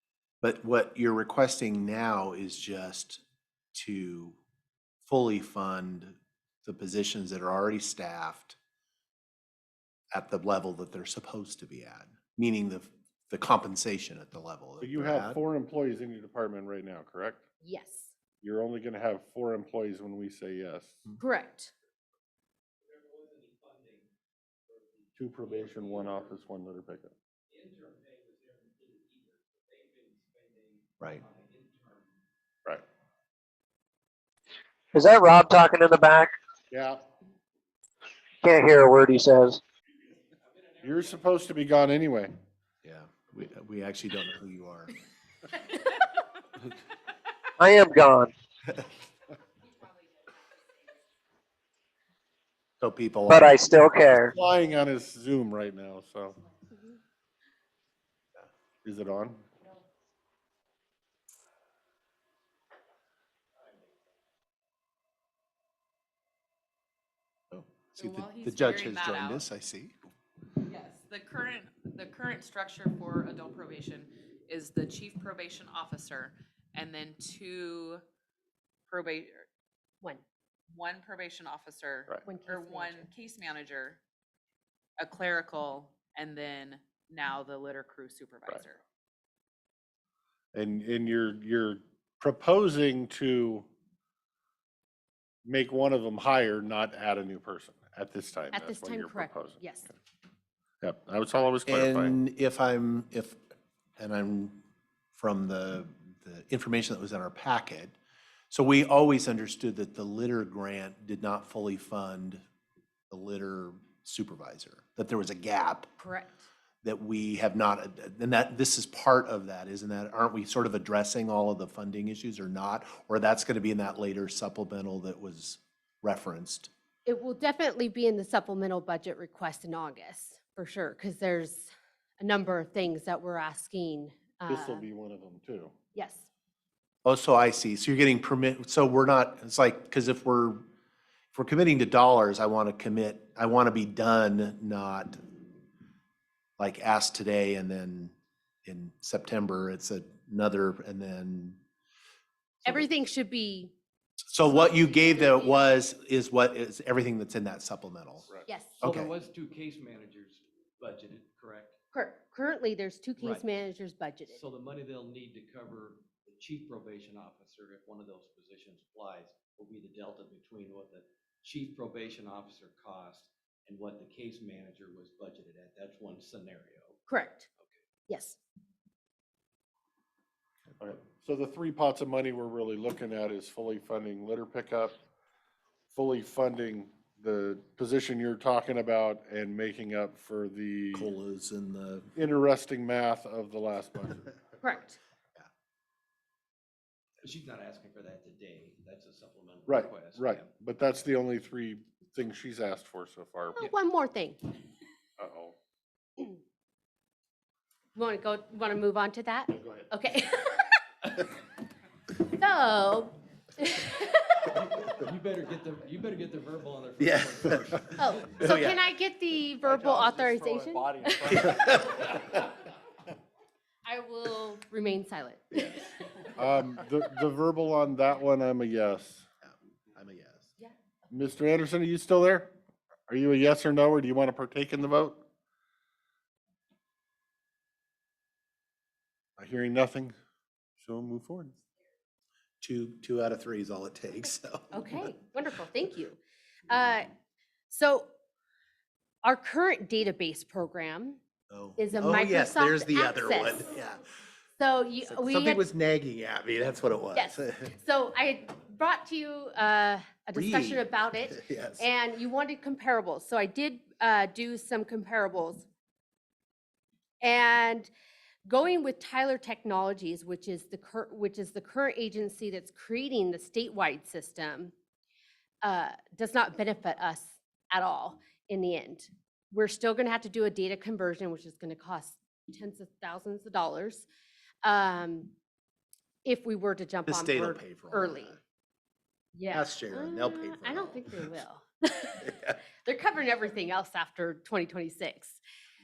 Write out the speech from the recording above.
But what you're requesting now is just to fully fund the positions that are already staffed at the level that they're supposed to be at, meaning the, the compensation at the level. So that you they're have at. four employees in your department right now, correct? Yes, Mm-hmm. You're only gonna have four employees when we say yes. correct. Two probation, one office, one litter pickup. Right. Right. Is that Rob talking in the back? Yeah, Can't hear a word he says. you're supposed to be gone anyway. Yeah. We, we actually don't know who you are. I am gone. So people. But are- I still care. Flying on his Zoom right now, so. Is it on? oh, See, the, while the he's judge has figuring that joined out- us, I see. Yes, the current, the current structure for adult probation is the chief probation officer and then two probate, One, one probation officer. Right. one case Or one manager. case manager, a clerical, and then now the litter crew supervisor. And, and you're, you're proposing to make one of them higher, not add a new person at this time. At That's this what time, you're correct, proposing. yes. Okay. Yep, I was always clarifying. And if I'm, if, and I'm from the, the information that was in our packet, so we always understood that the litter grant did not fully fund the litter supervisor, that there was a gap Correct. that we have not, and that, this is part of that, isn't that, aren't we sort of addressing all of the funding issues or not? Or that's going to be in that later supplemental that was referenced? It will definitely be in the supplemental budget request in August, for sure, because there's a number of things that we're asking. This will uh, be one of them too. Yes, Oh, so I see. So you're getting permit, so we're not, it's like, because if we're, if we're committing to dollars, I want to commit, I want to be done, not like asked today and then in September, it's another, and then. everything should be, So what you gave that was, is what is everything that's in that supplemental. Right. yes. So there Okay. was two case managers budgeted, correct? Cur- Currently, there's two case Right. managers budgeted. So the money they'll need to cover the chief probation officer, if one of those positions applies, will be the delta between what the chief probation officer cost and what the case manager was budgeted at. That's one scenario. Correct. Yes, Okay, so the three pots of money we're really looking at is fully funding litter pickup, fully funding the position you're talking about and making up for the Colas and the. interesting math of the last budget. correct. But She's not asking for that today. That's a supplemental Right, request. right. yeah. But that's the only three things she's asked for so far. Oh, One more thing. Uh-oh. Want to go, want to move on to that? Go ahead. Okay. So, You better get the, you better get the verbal on their Yeah. first one first. oh, Oh, so yeah. can I get the verbal authorization? I will remain silent. Um, the, the verbal on that one, I'm a yes. I'm a yes. Mr. Anderson, are you still there? Are you a yes or no, or do you want to partake in the vote? I'm hearing nothing, so we'll move forward. Two, two out of three is all it takes, so. Okay, wonderful, thank you. Uh, So our current database program, Oh. Is a Oh, yes, There's Microsoft the other one. Access. Yeah. so you, So- we Something had, was nagging at me. That's what it was. Yes. so I had brought to you uh, a discussion Read. about it. Yes. And you wanted comparables, so I did uh, do some comparables. And going with Tyler Technologies, which is the cur, which is the current agency that's creating the statewide system, uh, does not benefit us at all in the end. We're still gonna have to do a data conversion, which is gonna cost tens of thousands of dollars. um, If we were to jump The on state will board pay for all of early. that. Yeah. Ask Sharon, they'll pay Uh, for I it don't all. think they will. They're covering everything else after 2026.